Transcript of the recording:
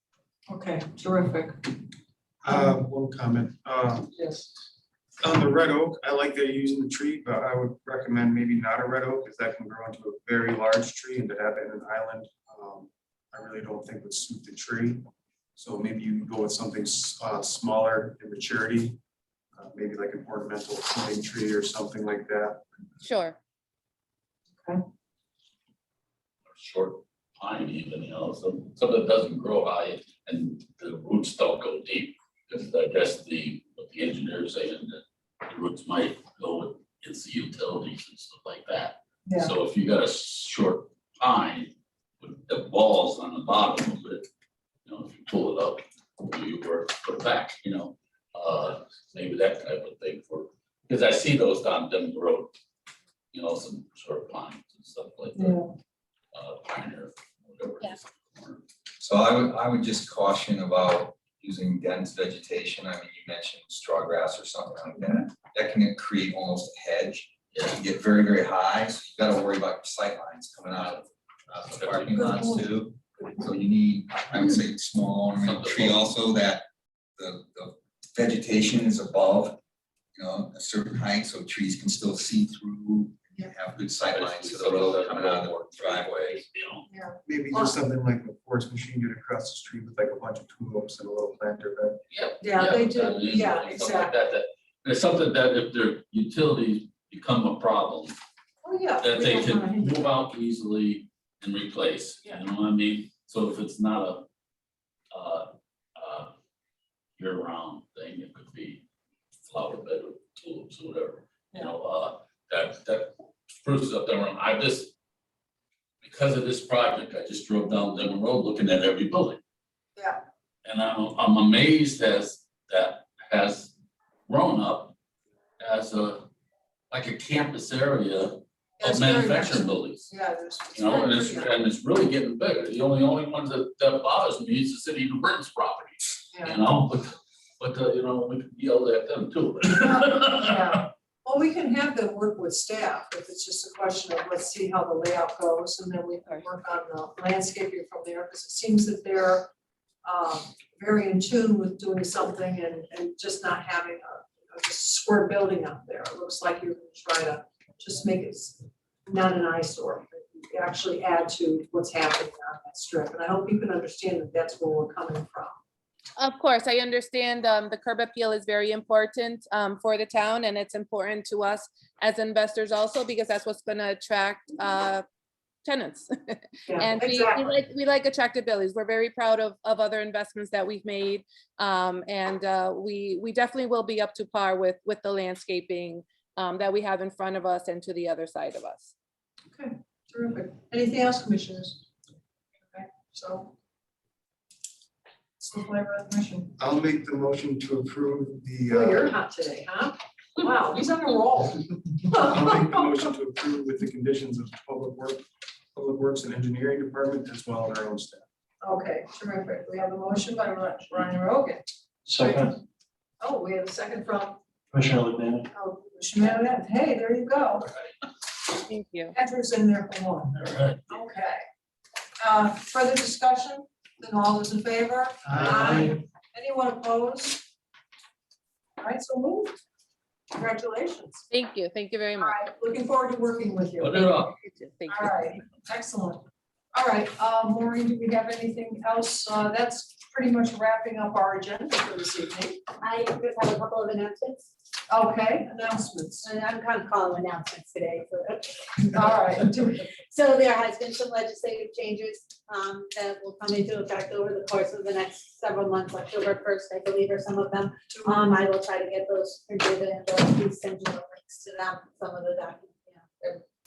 Okay, terrific, Uh, one comment, uh, yes. on the red oak, I like they're using the tree, but I would recommend maybe not a red oak, because that can grow into a very large tree and to have it in an island, um, I really don't think would suit the tree. So maybe you can go with something, s- uh, smaller in maturity, uh, maybe like an ornamental fruiting tree or something like that. Sure. or short pine even, you know, some, some that doesn't grow high and the roots don't go deep. Because I guess the, what the engineers saying that the roots might go with, it's the utilities and stuff like that. Yeah. So if you got a short pine with the balls on the bottom of it, you know, if you pull it up, you work, put it back, you know. Uh, maybe that type of thing for, because I see those down Denver Road, you know, some short pines and stuff like that Yeah, uh, Pioneer, whatever. it is. Uh, So I would, I would just caution about using dense vegetation. I mean, you mentioned straw grass or something like that. That can create almost a hedge. It can get very, very high, so you gotta worry about your sight lines coming out of, out of the parking lots too. So you need, I would say, small ornamental tree also that the, the vegetation is above, you know, a certain height, so trees can still see through. and Have good sight lines to the road coming out of the driveway. You know, Maybe just something like a forest machine get across the street with like a bunch of tulips and a little planter bed. Yeah, they do, and yeah, something like exactly. that, that- There's something that if their utilities become a problem, Oh, yeah. that we they don't wanna can hinder- move out easily and replace, you know what I mean? So if it's not a, uh, uh, year-round thing, it could be flower bed or tulips or whatever, you know, uh, that, that spruces up there, I just, because of this project, I just drove down Denver Road looking at every building. Yeah, And I'm, I'm amazed as, that has grown up as a, like a campus area yeah, it's of very manufacturing nice. buildings. Yeah, there's. You know, and it's, and it's really getting bigger. The only, only ones that, that bothers me is the city of New Britain's property, you know, but, but, uh, you know, we could yell at them too. Yeah. Well, we can have them work with staff, if it's just a question of, let's see how the layout goes, and then we can work on the landscaping from there, because it seems that they're um, very in tune with doing something and, and just not having a, a just square building up there. It looks like you're gonna try to just make it s- not an eyesore, but actually add to what's happening on that strip. And I hope you can understand that that's where we're coming from. Of course, I understand um, the curb appeal is very important um, for the town and it's important to us as investors also because that's what's going to attract uh, tenants. Yeah, And we, we exactly. like, we like attractive buildings. We're very proud of, of other investments that we've made. Um, and, uh, we, we definitely will be up to par with, with the landscaping, um, that we have in front of us and to the other side of us. Okay, terrific. Anything else, commissioners? Okay, so. So whatever the motion. I'll make the motion to approve the, uh. Oh, you're hot today, huh? Wow, he's on a roll. Oh. I'll make the motion to approve with the conditions of Public Work, Public Works and Engineering Department as well as our own staff. Okay, terrific. We have a motion by Ri- Ryan Rogan. Second, Oh, we have a second from, Commissioner Lebannon. oh, Commissioner Mayor, hey, there you go. Thank you. Andrew's in there for one. All right. Okay. Uh, further discussion? Then all those in favor? Aye. Anyone opposed? All right, so moved. Congratulations. Thank you. Thank you very All much. right, looking forward to working with you. Put it up. Thank All you. right, excellent. All right, uh, Maureen, do we have anything else? Uh, That's pretty much wrapping up our agenda for this evening. I just have a couple of announcements, Okay, announcements. and I'm kind of calling announcements today. so- All right, do we- So there has been some legislative changes um, that will come into effect over the course of the next several months, October first, I believe, are some of them. Um, I will try to get those printed and those, please send you the links to them, some of the documents, you know, they're